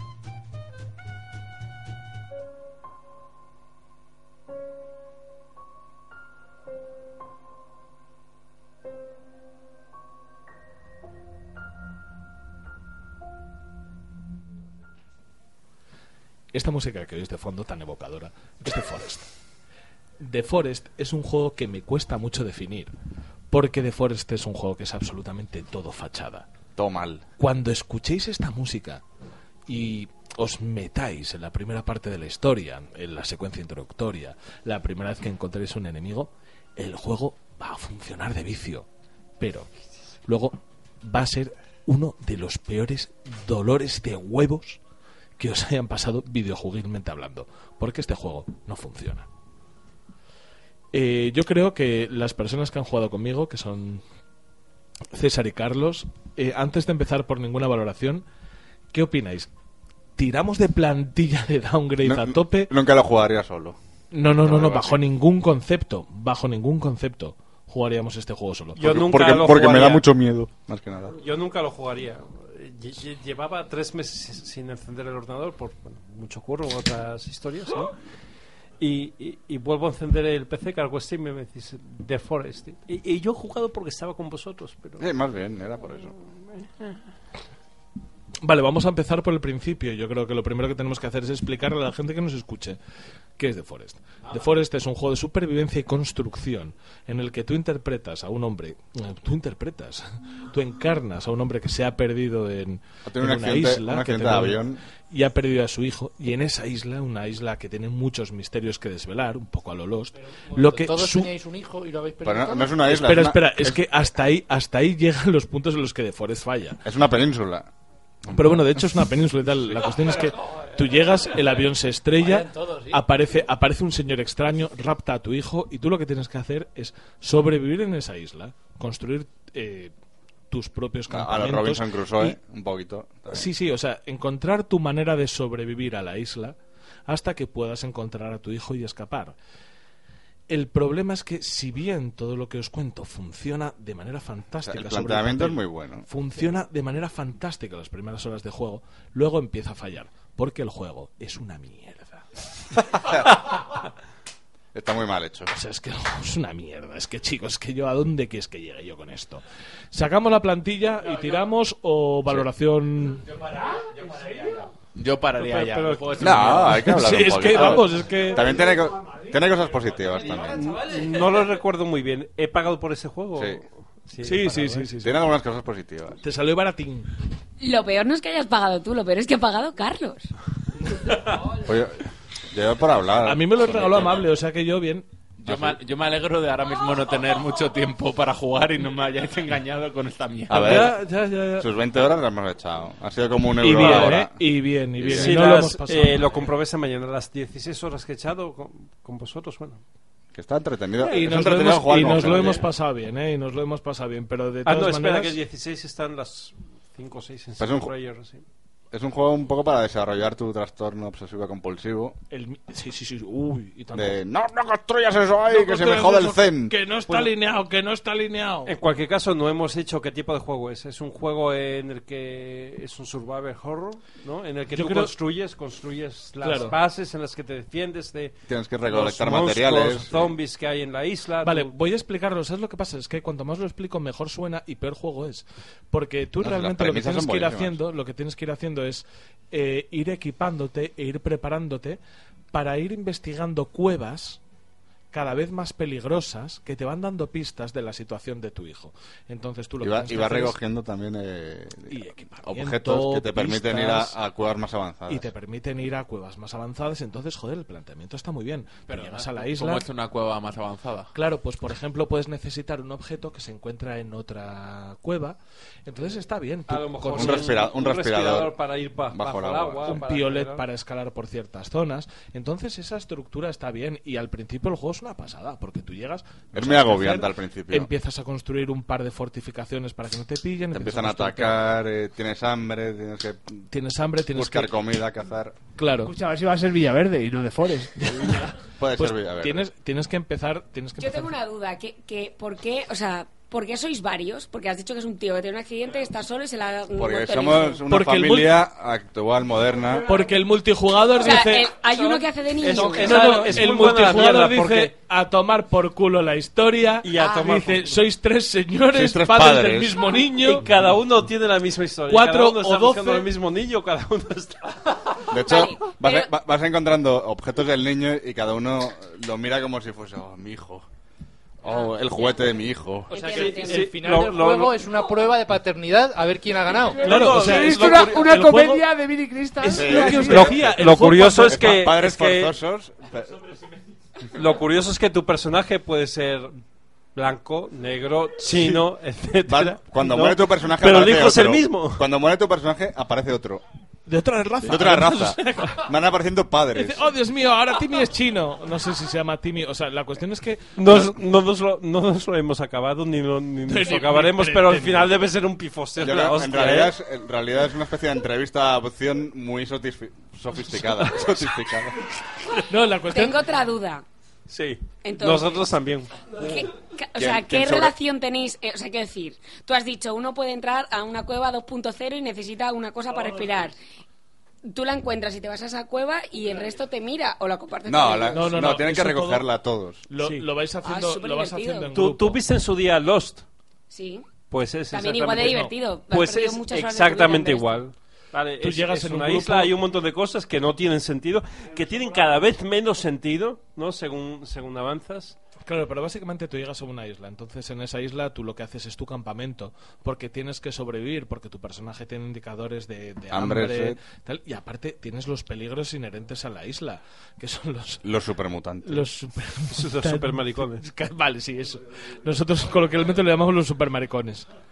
Esta música que oís de fondo, tan evocadora, es The Forest. The Forest es un juego que me cuesta mucho definir, porque The Forest es un juego que es absolutamente todo fachada. Todo mal. Cuando escuchéis esta música y os metáis en la primera parte de la historia, en la secuencia introductoria, la primera vez que encontréis un enemigo, el juego va a funcionar de vicio. Pero luego va a ser uno de los peores dolores de huevos que os hayan pasado videojuguilmente hablando, porque este juego no funciona. Eh, yo creo que las personas que han jugado conmigo, que son César y Carlos, eh, antes de empezar por ninguna valoración, ¿qué opináis? ¿Tiramos de plantilla de downgrade No- a tope? Nunca lo jugaría solo. No, no, no, no, Algo bajo así. ningún concepto, bajo ningún concepto jugaríamos este juego solo. Yo Porque- nunca porque- lo porque me da jugaría. mucho miedo, más que nada. Yo nunca lo jugaría. Lle- lle- Llevaba tres meses sin encender el ordenador por bueno, mucho curro, otras historias, ¿no? Y, y- y vuelvo a encender el PC, cargo Steam y me dice The Forest. Y, y yo he jugado porque estaba con vosotros, pero... Sí, más bien, era por eso. Vale, vamos a empezar por el principio. Yo creo que lo primero que tenemos que hacer es explicarle a la gente que nos escuche qué es The Forest. The Forest es un juego de supervivencia y construcción en el que tú interpretas a un hombre, eh, tú interpretas, tú encarnas a un hombre que se ha perdido en, Ha tenido en un una accidente- isla un que accidente tenía- de avión. y ha perdido a su hijo y en esa isla, una isla que tiene muchos misterios que desvelar, un poco a lo Lost, lo que Pues Todos su- teníais un hijo y lo habéis Pero perdido. no- todo? no es una isla. Espera, es espera, es, que hasta ahí, hasta ahí llegan los puntos en los que The Forest falla. Es una península. Pero bueno, de hecho es una península y tal. La cuestión es que tú llegas, el avión se estrella, aparece, aparece un señor extraño, rapta a tu hijo y tú lo que tienes que hacer es sobrevivir en esa isla, construir eh, tus propios A campamentos. los Robinson Crusoe, ¿eh? y- un poquito. Sí, sí, o sea, encontrar tu manera de sobrevivir a la isla hasta que puedas encontrar a tu hijo y escapar. El problema es que si bien todo lo que os cuento funciona de manera fantástica, el sobre planteamiento papel, es muy bueno. Funciona de manera fantástica las primeras horas de juego, luego empieza a fallar, porque el juego es una mierda. Está muy mal hecho. O sea, es que es una mierda. Es que, chicos, que yo a dónde quieres que llegue yo con esto. ¿Sacamos la plantilla y tiramos o valoración? Yo pararía Pero- ya. pero- El juego es No, una mierda. hay que hablar Sí, un es poquito. que, vamos, es que- También tiene, co- tiene cosas positivas también. No lo recuerdo muy bien. ¿He pagado por ese juego? Sí. he Sí, sí, pagado, sí, ¿eh? sí, sí. Tiene algunas cosas positivas. Te salió baratín. Lo peor no es que hayas pagado tú, lo peor es que ha pagado Carlos. Oye, yo por hablar. A mí me lo regaló amable, o sea que yo bien. Yo me, yo me alegro de ahora mismo no tener mucho tiempo para jugar y no me hayáis engañado con esta mierda. A ver, Ya, ya, ya, ya. sus 20 horas las hemos echado. Ha sido como un Y euro bien, la hora. ¿eh? Y bien, y bien. Si Y no las, lo hemos pasado. eh, lo comprobé esta mañana, las 16 horas que he echado con, con vosotros, bueno. Que está entretenido. Es Y nos, lo entretenido hemos, jugar y con nos lo gente. hemos pasado bien, ¿eh? Y nos lo hemos pasado bien, pero de Ah, todas no, espera, maneras... que 16 están las 5 o 6 en Pues es un single ju- player, sí. Es un juego un poco para desarrollar tu trastorno obsesivo compulsivo. El- sí, sí, sí. Uy, y tanto. De no, no construyas eso ahí, No que se me construyas jode el eso, zen. Que no está Bueno. alineado, que no está alineado. En cualquier caso, no hemos dicho qué tipo de juego es. Es un juego en el que es un survival horror, ¿no? En el que Yo tú creo- construyes, construyes las Claro. bases en las que te defiendes de Tienes que los recolectar monstruos, materiales. zombies que hay en la isla. Vale, tú- voy a explicarlo. ¿Sabes lo que pasa? Es que cuanto más lo explico, mejor suena y peor juego es. Porque tú No, las realmente lo que premisas tienes son que ir buenísimas. haciendo, lo que tienes que ir haciendo es eh, ir equipándote e ir preparándote para ir investigando cuevas cada vez más peligrosas que te van dando pistas de la situación de tu hijo. Entonces tú lo Y que va, tienes y que va hacer es- recogiendo también eh, objetos equipamiento, que te permiten ir pistas, a, a cuevas más avanzadas. Y te permiten ir a cuevas más avanzadas. Entonces, joder, el planteamiento está muy bien. Pero llegas a la isla. ¿Cómo es una cueva más avanzada? Claro, pues por ejemplo puedes necesitar un objeto que se encuentra en otra cueva. Entonces está bien. tú A lo mejor consigues un, respira- un respirador, para ir ba- bajo el agua, un para piolet generar- para escalar por ciertas zonas. Entonces esa estructura está bien y al principio el juego es una pasada porque tú llegas... no Es sabes muy qué agobiante hacer, al principio. Empiezas a construir un par de fortificaciones para que no te pillen. Te empiezas empiezan a construir- atacar, eh, tienes hambre, tienes que Tienes hambre, tienes buscar que- comida, cazar. Claro. Escucha, a ver si va a ser Villaverde y no de Forest. Puede Pues ser Villaverde. Tienes, tienes que empezar... Tienes que Yo empezar- tengo una duda, que, que ¿por qué, o sea, por qué sois varios? Porque has dicho que es un tío que tiene un accidente, está solo y se la... Porque motoriza. somos una Porque el mul- familia actual, moderna. Porque el multijugador O sea, dice... el- hay uno que hace de niño. No, que no, esa- es el muy buena la mierda, multijugador dice porque- a tomar por culo la historia y a tomar dice sois tres señores Sois tres padres, del padres. mismo niño Y cada uno tiene la misma historia. Cuatro cada uno o está buscando doce. el mismo niño, cada uno está. De hecho, vas, va- vas encontrando objetos del niño y cada uno lo mira como si fuese, oh, mi hijo. Oh, el juguete de mi hijo. O sea Sí, Ah. que el- sí, el sí. final Lo- del lo- juego lo- es una prueba de paternidad a ver quién ha ganado. Claro, o sea, es lo una- una comedia de Billy Crystal. Es Sí. lo que os Lo- decía, lo curioso es que- Padres es que- forzosos. pe- Lo curioso es que tu personaje puede ser blanco, negro, chino, etcétera. Va- Cuando ¿no? muere tu personaje Pero el aparece hijo es el otro. mismo. Cuando muere tu personaje aparece otro. de otra raza De otra raza. Van apareciendo Dice, padres. oh Dios mío ahora Timmy es chino no sé si se llama Timmy o sea la cuestión es que Nos- no, nos lo, no nos lo hemos acabado ni, lo, ni nos lo acabaremos, pero al final debe ser un pifosteo. Yo la creo- en, hostia, realidad ¿eh? es, en realidad es una especie de entrevista a adopción muy sotisfi- sofisticada. sofisticada. no la Tengo otra duda. Sí. Entonces- Nosotros también. ¿Qué- ca- o ¿Quién- sea, ¿qué quién sobre- relación tenéis? Eh, o sea, quiero decir, tú has dicho, uno puede entrar a una cueva 2.0 y necesita una cosa para respirar. Tú la encuentras y te vas a esa cueva y el resto te mira o la compartes No, con la- ellos. no, tienen es que un juego- recogerla todos. lo, Sí. lo vais Ah, haciendo es lo vas superdivertido. haciendo en ¿Tú, grupo. tú viste en su día Lost. Sí. Pues es También igual de exactamente- divertido. Has Pues perdido es muchas horas de tu vida exactamente en ver igual. Vale, Tú es- llegas es en un una grupo- isla, hay un montón de cosas que no tienen sentido, que tienen cada vez menos sentido, ¿no? Según, según avanzas. Claro, pero básicamente tú llegas a una isla, entonces en esa isla tú lo que haces es tu campamento, porque tienes que sobrevivir, porque tu personaje tiene indicadores de, de Hambre, hambre, sed. tal, y aparte tienes los peligros inherentes a la isla, que son los Los supermutantes. los super, Los supermaricones. Vale, sí, eso. Nosotros coloquialmente lo llamamos los supermaricones.